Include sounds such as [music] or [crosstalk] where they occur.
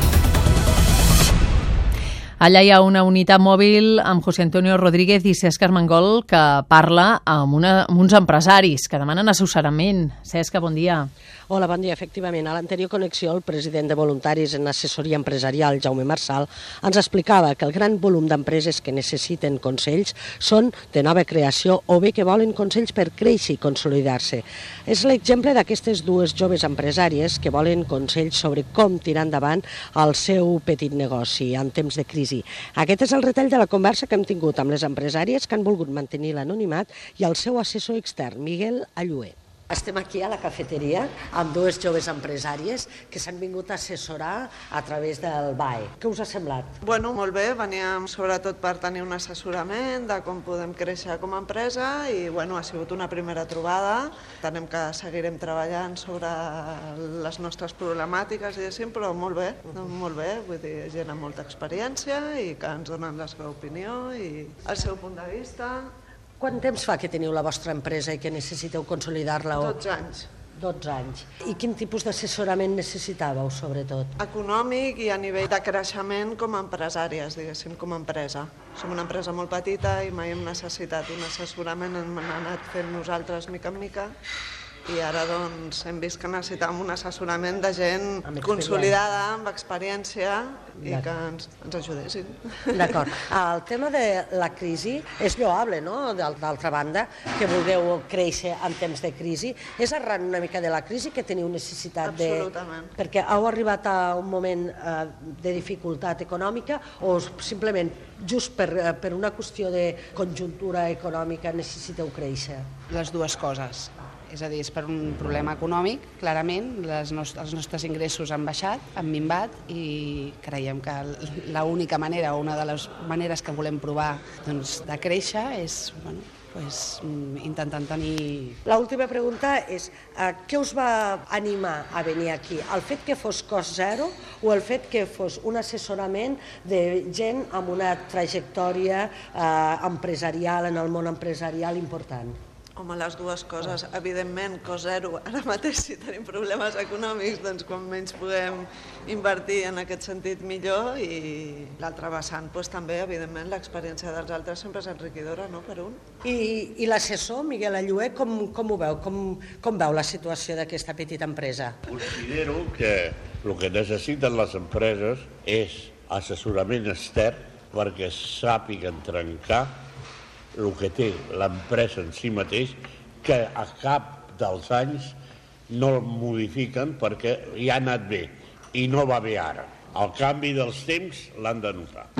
Allà hi ha una unitat mòbil amb José Antonio Rodríguez i Cesc Armengol que parla amb, una, amb uns empresaris que demanen assessorament. Cesc, bon dia. Hola, bon dia. Efectivament, a l'anterior connexió el president de voluntaris en assessoria empresarial, Jaume Marçal, ens explicava que el gran volum d'empreses que necessiten consells són de nova creació o bé que volen consells per créixer i consolidar-se. És l'exemple d'aquestes dues joves empresàries que volen consells sobre com tirar endavant el seu petit negoci en temps de crisi crisi. Aquest és el retall de la conversa que hem tingut amb les empresàries que han volgut mantenir l'anonimat i el seu assessor extern, Miguel Allué. Estem aquí a la cafeteria amb dues joves empresàries que s'han vingut a assessorar a través del BAE. Què us ha semblat? Bueno, molt bé, veníem sobretot per tenir un assessorament de com podem créixer com a empresa i bueno, ha sigut una primera trobada. Tenem que seguirem treballant sobre les nostres problemàtiques, diguéssim, però molt bé, molt bé, vull dir, gent amb molta experiència i que ens donen la seva opinió i el seu punt de vista quant temps fa que teniu la vostra empresa i que necessiteu consolidar-la? 12 anys. 12 anys. I quin tipus d'assessorament necessitàveu, sobretot? Econòmic i a nivell de creixement com a empresàries, diguéssim, com a empresa. Som una empresa molt petita i mai hem necessitat un assessorament, hem anat fent nosaltres mica en mica i ara doncs hem vist que necessitàvem un assessorament de gent amb consolidada, amb experiència i que ens, ens ajudessin. D'acord. [laughs] El tema de la crisi és lloable, no?, d'altra banda, que vulgueu créixer en temps de crisi. És arran una mica de la crisi que teniu necessitat de... Absolutament. Perquè heu arribat a un moment eh, de dificultat econòmica o simplement just per, eh, per una qüestió de conjuntura econòmica necessiteu créixer? Les dues coses és a dir, és per un problema econòmic, clarament, les nos els nostres ingressos han baixat, han minvat i creiem que l'única manera o una de les maneres que volem provar doncs, de créixer és bueno, pues, intentant tenir... L'última pregunta és, eh, què us va animar a venir aquí? El fet que fos cost zero o el fet que fos un assessorament de gent amb una trajectòria eh, empresarial, en el món empresarial important? Home, les dues coses. Evidentment, cos zero. Ara mateix, si tenim problemes econòmics, doncs quan menys podem invertir en aquest sentit millor i l'altre vessant, doncs, també, evidentment, l'experiència dels altres sempre és enriquidora, no?, per un. I, i l'assessor, Miguel Allué, com, com ho veu? Com, com veu la situació d'aquesta petita empresa? Considero que el que necessiten les empreses és assessorament extern perquè sàpiguen trencar el que té l'empresa en si mateix, que a cap dels anys no el modifiquen perquè ja ha anat bé i no va bé ara. El canvi dels temps l'han de notar.